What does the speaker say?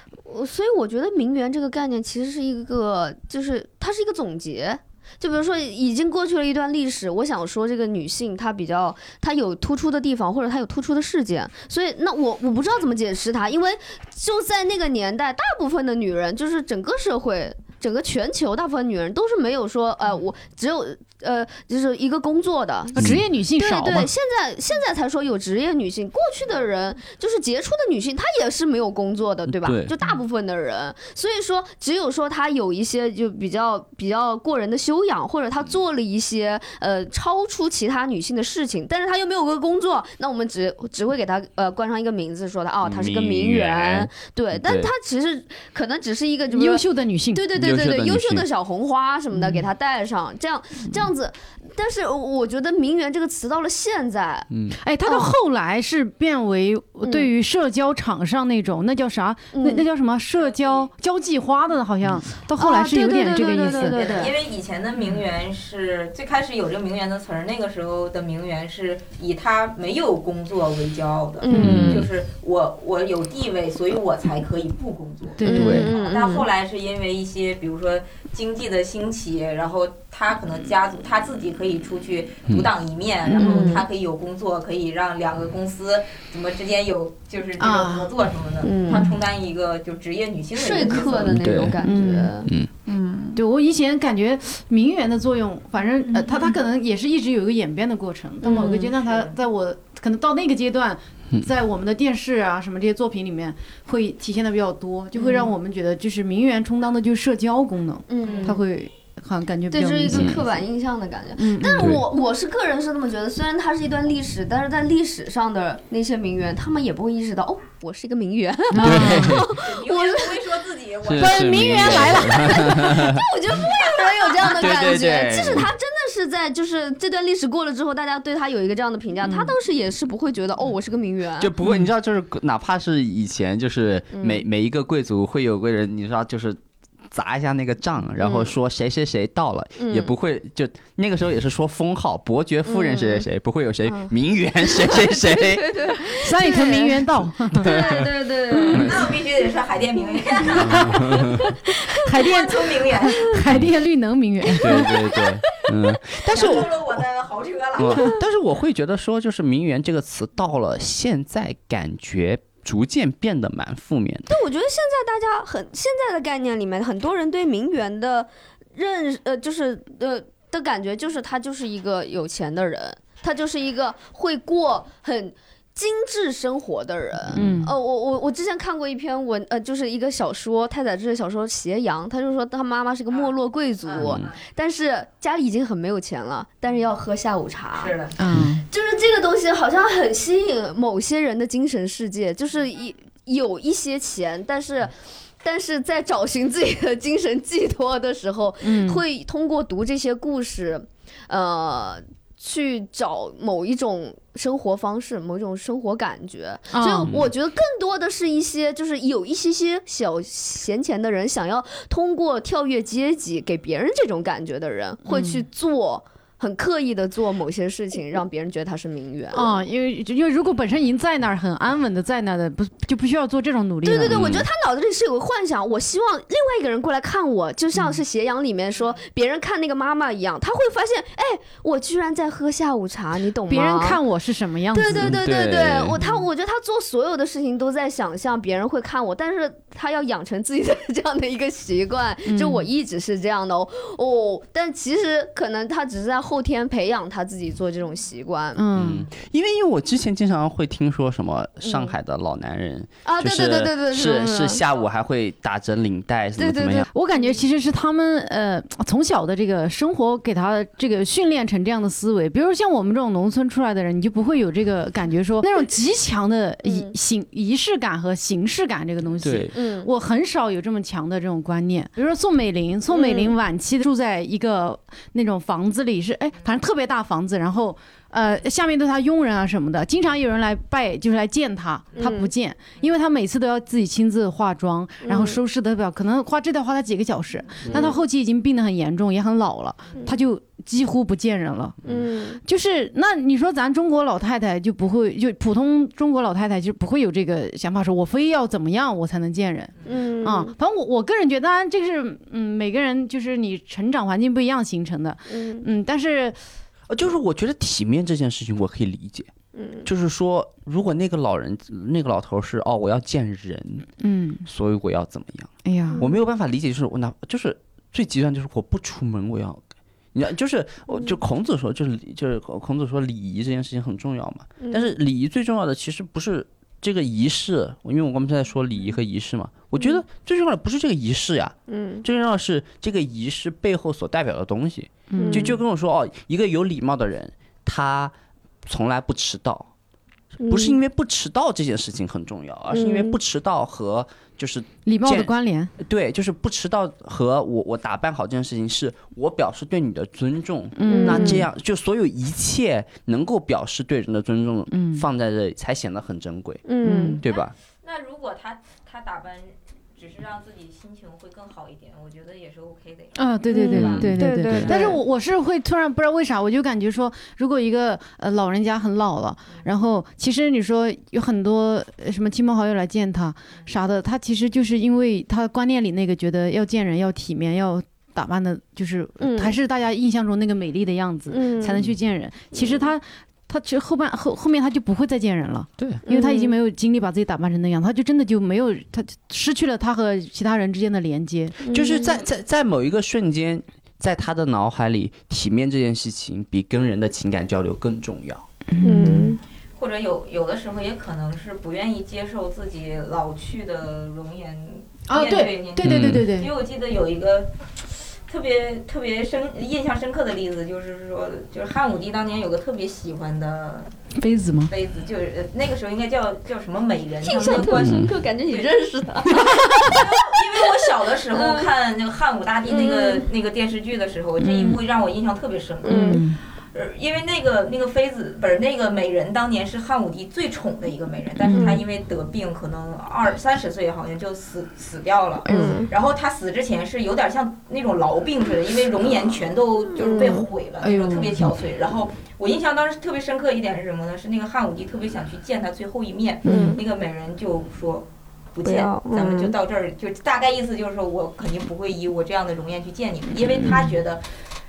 我所以我觉得名媛这个概念其实是一个，就是它是一个总结。就比如说，已经过去了一段历史，我想说这个女性她比较她有突出的地方，或者她有突出的事件，所以那我我不知道怎么解释它，因为就在那个年代，大部分的女人就是整个社会。整个全球大部分女人都是没有说，呃，我只有呃，就是一个工作的，职业女性对少嘛对，？现在现在才说有职业女性，过去的人就是杰出的女性，她也是没有工作的，对吧？对就大部分的人，所以说只有说她有一些就比较比较过人的修养，或者她做了一些呃超出其他女性的事情，但是她又没有个工作，那我们只只会给她呃冠上一个名字，说她哦，她是个名名媛媛，对，但对她其实可能只是一个就比优如说 秀的女性。对对对优对秀对，的嗯优女秀性的小红花什么的给她带上，这样这样子，但是我觉得“名媛”这个词到了现在，嗯，哎，他到哦后来是变为对于社交场上那种，那叫啥？那嗯那叫什么？社交交际花的，好像到后来啊是有对点这对个对对意对思。对因为以前的名媛是最开始有这个名媛的词儿，那个时候的名媛是以她没有工作为骄傲的，嗯就是我我有地位，所以我才可以不工作。对对嗯但后来是因为一些，比如说经济的兴起，然后她可能家族她自己可以出去独当一嗯面，然后她可以有工作，可以让两个公司怎么之间有就是这种啊合作什么的，嗯她充当一个就职业女性的一个说角色客的那种感嗯觉。嗯，对我以前感觉名媛的作用，反正呃，嗯他他可能也是一直有一个演变的过程。到某嗯个阶段，他是在我可能到那个阶段嗯，在我们的电视啊什么这些作品里面会体现的比较多，就会让我们觉得就是名媛充当的就是社交功能，嗯他会好像感觉比对，较这是一明显。个刻板印象的感觉。嗯，但是对我我是个人是这么觉得，虽然它是一段历史，但是在历史上的那些名媛，他们也不会意识到，哦，我是一个名媛。啊 对，永远不会说自己我是本是名媛来了，我觉得不会有人有这样的感觉。对对对即使他真的是在就是这段历史过了之后，大家对他有一个这样的评价，他当时也是不会觉得哦，我是个名媛。嗯就不过你知道，就是哪怕是以前，就是每每一个贵族会有个人，你知道，就是砸一下那个账，然后说谁谁谁到了，嗯也不会就那个时候也是说封号，伯爵夫人谁谁谁，不会有谁嗯名媛谁谁谁，三里屯名媛道，对对对，那我必须得说海淀名媛，海淀 山村名 媛，海淀绿能 名媛。对对对，嗯，但是抢我 走了我的豪车了。嗯，但是我会觉得说，就是“名媛”这个词到了现在，感觉逐渐变得蛮负面的。但我觉得现在大家很现在的概念里面，很多人对名媛的认识，呃，就是呃的感觉就是他就是一个有钱的人，他就是一个会过很精致生活的人。嗯呃，我我我之前看过一篇文，呃，就是一个小说，太宰治的小说《斜阳》，他就说他妈妈是个没落贵族，嗯但是家里已经很没有钱了，但是要喝下午茶，是的，嗯，就是这个东西好像很吸引某些人的精神世界，就是一有一些钱，但是。但是在找寻自己的精神寄托的时候，嗯会通过读这些故事，呃，去找某一种生活方式、某一种生活感觉。啊所以我觉得更多的是一些，就是有一些些小闲钱的人，想要通过跳跃阶级给别人这种感觉的人，会去嗯做。很刻意的做某些事情，让别人觉得他是名媛。啊、因为因为如果本身已经在那儿很安稳的在那儿的，不就不需要做这种努力了。对对对，我觉得他脑子里是有个幻想，我希望另外一个人过来看我，就像嗯是《斜阳》里面说别人看那个妈妈一样，他会发现，哎，我居然在喝下午茶，你懂吗？别人看我是什么样子。对对对对对对，我他我觉得他做所有的事情都在想象别人会看我，但是他要养成自己的 这样的一个习惯，就我一直是这样的哦，哦但其实可能他只是在后天培养他自己做这种习惯嗯，因为因为我之前经常会听说什么上海的老男人，嗯啊，就对是对对对对，是对是，下午还会打着领带怎么对怎对么样对，，我感觉其实是他们呃从小的这个生活给他这个训练成这样的思维。比如像我们这种农村出来的人，你就不会有这个感觉说那种极强的仪嗯形仪式感和形式感这个东西。对，嗯我很少有这么强的这种观念。比如说宋美龄，宋美龄晚期住在一个那种房子里是，哎，反正特别大房子，然后呃，下面都是她佣人啊什么的，经常有人来拜，就是来见她，她不见，因为她每次都要自己亲自化妆，然后收拾得表，可能花这得花她几个小时。但她后期已经病得很严重，也很老了，她就几乎不见人了。嗯就是那你说咱中国老太太就不会，就普通中国老太太就不会有这个想法，说我非要怎么样我才能见人。嗯啊，反正我我个人觉得，当然这个是嗯，每个人就是你成长环境不一样形成的，嗯嗯，但是呃就是我觉得体面这件事情我可以理解，嗯就是说如果那个老人那个老头是哦我要见人，嗯，所以我要怎么样，哎呀，我没有办法理解，就是我哪就是最极端就是我不出门我要。你知道，就是我就孔子说，就是就是孔子说礼仪这件事情很重要嘛。但是礼仪最重要的其实不是这个仪式，因为我们刚才在说礼仪和仪式嘛。我觉得最重要的不是这个仪式呀，嗯最重要的是这个仪式背后所代表的东西。嗯就就跟我说哦，一个有礼貌的人，他从来不迟到，嗯不是因为不迟到这件事情很重要，而是因为不迟到和就是礼貌的见关联，对，就是不迟到和我我打扮好这件事情，是我表示对你的尊重。嗯那这样就所有一切能够表示对人的尊重，嗯放在这里才显得很珍贵，嗯嗯，对吧？那如果他他打扮，只是让自己心情会更好一点，我觉得也是 OK 的呀。啊，对对对嗯对对对对但是我我是会突然不知道为啥，我就感觉说，如果一个呃老人家很老了，嗯然后其实你说有很多呃什么亲朋好友来见他嗯啥的，他其实就是因为他观念里那个觉得要见人要体面要。打扮的，就是、嗯还是大家印象中那个美丽的样子，嗯才能去见人。其实他，他其实后半后后面他就不会再见人了，对，因为他已经嗯没有精力把自己打扮成那样，他就真的就没有，他就失去了他和其他人之间的连接。嗯就是在在在某一个瞬间，在他的脑海里，体面这件事情比跟人的情感交流更重要。嗯或者有有的时候也可能是不愿意接受自己老去的容颜，啊，面对年对轻对对对对，嗯因为我记得有一个特别特别深印象深刻的例子，就是说，就是汉武帝当年有个特别喜欢的杯子吗？妃子，就是呃那个时候应该叫叫什么美人，他印们象的特关系。深刻，感觉你认识他。因为我小的时候看那个汉武大帝那个、嗯那个电视剧的时候，这一幕让我印象特别深刻。嗯呃因为那个那个妃子不是那个美人，当年是汉武帝最宠的一个美人，但是她因为得病，可能二三十岁好像就死死掉了。嗯然后她死之前是有点像那种痨病似的，因为容颜全都就是被毁了，嗯那种哎呦特别憔悴。然后我印象当时特别深刻一点是什么呢？是那个汉武帝特别想去见她最后一面，嗯那个美人就说不不见要，咱们就嗯到这儿，就大概意思就是说我肯定不会以我这样的容颜去见你们，因为他觉得。